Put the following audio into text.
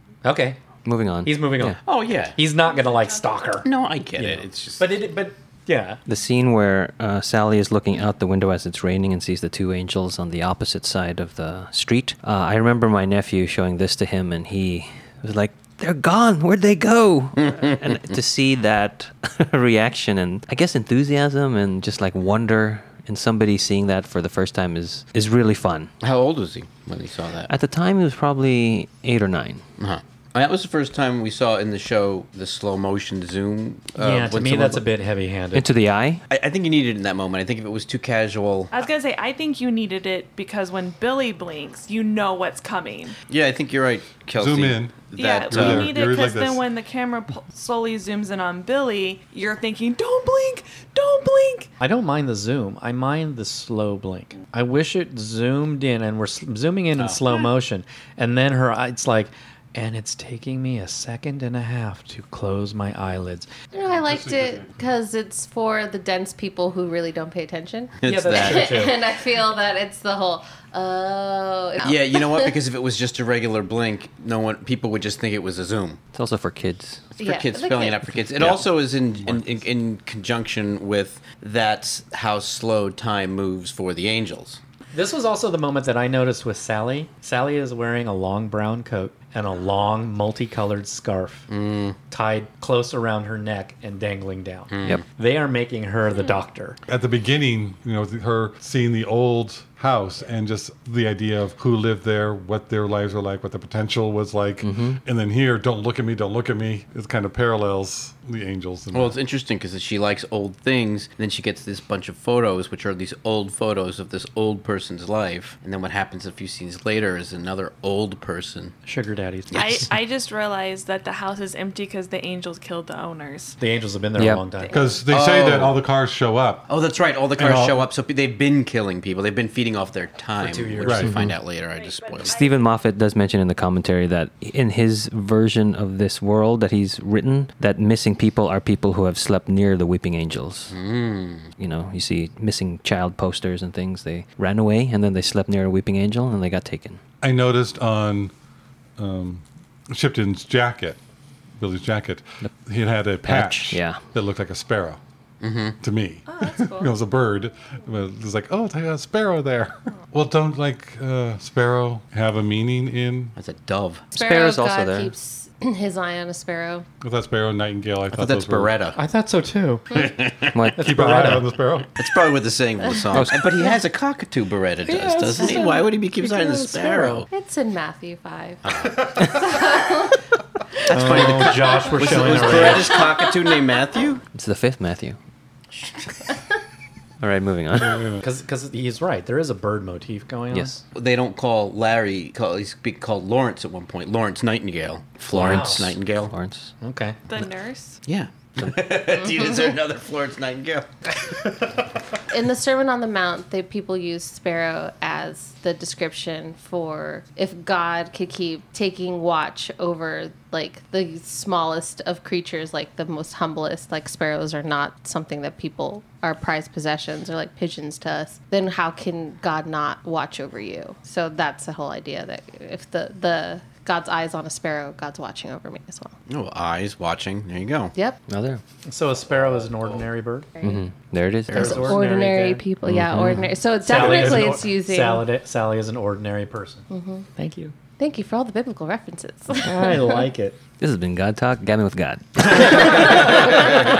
okay, Moving on. he's moving on. Yeah. Oh yeah. He's not gonna like stalk her. no, I get it. It's just. But it, but yeah, The scene where uh, Sally is looking out the window as it's raining and sees the two angels on the opposite side of the street. Uh, I remember my nephew showing this to him, and he was like, "They're gone. Where'd they go?" and to see that reaction and I guess enthusiasm and just like wonder in somebody seeing that for the first time is is really fun. how old was he when he saw that? At the time, he was probably eight or nine. Huh. That was the first time we saw in the show the slow motion zoom. uh, yeah. To when me, someone- that's a bit heavy-handed. Into the eye. I, I think you needed it in that moment. I think if it was too casual, I was gonna say I think you needed it because when Billy blinks, you know what's coming. yeah, I think you're right, Kelsey. Zoom in. That, yeah, we uh, need it you're because like then this. when the camera p- slowly zooms in on Billy, you're thinking, "Don't blink, don't blink." I don't mind the zoom. I mind the slow blink. I wish it zoomed in, and we're s- zooming in Oh. in slow motion, and then her. eye- It's like, and it's taking me a second and a half to close my eyelids. You know, I liked it because it's for the dense people who really don't pay attention. It's yeah, that. that's true too. and I feel that it's the whole oh Yeah, you know what? Because if it was just a regular blink, no one people would just think it was a zoom. It's also for kids. It's for Yeah, kids the spelling it kid- out for kids. It also is in in, in in conjunction with that's how slow time moves for the angels. This was also the moment that I noticed with Sally. Sally is wearing a long brown coat and a long multicolored scarf Mm. tied close around her neck and dangling down. Yep. They are making her Mm. the doctor. at the beginning, you know, her seeing the old house and just the idea of who lived there, what their lives were like, what the potential was like, Mm-hmm. and then here, don't look at me, don't look at me. It kind of parallels the angels. And Well, it's interesting because she likes old things, and then she gets this bunch of photos, which are these old photos of this old person's life. And then what happens a few scenes later is another old person. Sugar daddies. I, I just realized that the house is empty because the angels killed the owners. The angels have been there Yep. a long time. because they say that Oh. all the cars show up. Oh, that's right. All the cars all- show up, so pe- they've been killing people. They've been eating off their time, two years. which Right. you find out later. I just spoiled. it. Stephen Moffat does mention in the commentary that in his version of this world that he's written, that missing people are people who have slept near the weeping angels. You know, you see missing child posters and things. They ran away and then they slept near a weeping angel and they got taken. I noticed on um, Shipton's jacket, Billy's jacket, he had a patch, patch, yeah. that looked like a sparrow to me. Oh, That's You know, it cool. was a bird. But It was like, oh, it's a sparrow there. Oh. well, don't like uh, sparrow have a meaning in That's a dove. Sparrow's also God there. keeps his eye on a sparrow. with that sparrow nightingale? I thought, I thought that's those were- Beretta. I thought so too. What? Keep an eye on the sparrow. That's probably what the saying of the song. Oh, but he has a cockatoo Beretta, does, it's doesn't he? just a- Why would he be keeping an eye on the it's a sparrow. sparrow? It's in Matthew 5. That's funny. The Oh, Josh, we're was, showing was our age. Beretta's cockatoo named Matthew? It's the fifth Matthew. All right, moving on. Because he's right. There is a bird motif going on. Yes. They don't call Larry. Call, he's be called Lawrence at one point. Lawrence Nightingale. Florence Wow. Nightingale. Lawrence. Okay. The nurse. Yeah. Do you deserve another Florence Nightingale? In the Sermon on the Mount, the people use sparrow as the description for if God could keep taking watch over like the smallest of creatures, like the most humblest, like sparrows are not something that people are prized possessions or like pigeons to us, then how can God not watch over you? So that's the whole idea that if the the God's eyes on a sparrow, God's watching over me as well. No Oh, eyes watching. There you go. Yep. Oh, there. So a sparrow is an ordinary bird. There it is. There's There it is. Or- Ordinary Ordinary, there. people, yeah, ordinary. So it's Sally is an definitely or- it's using. Mm-hmm. Sally, Sally is an ordinary person. Thank you. Thank you for all the biblical references. I like it. This has been God Talk, Gabbing with God.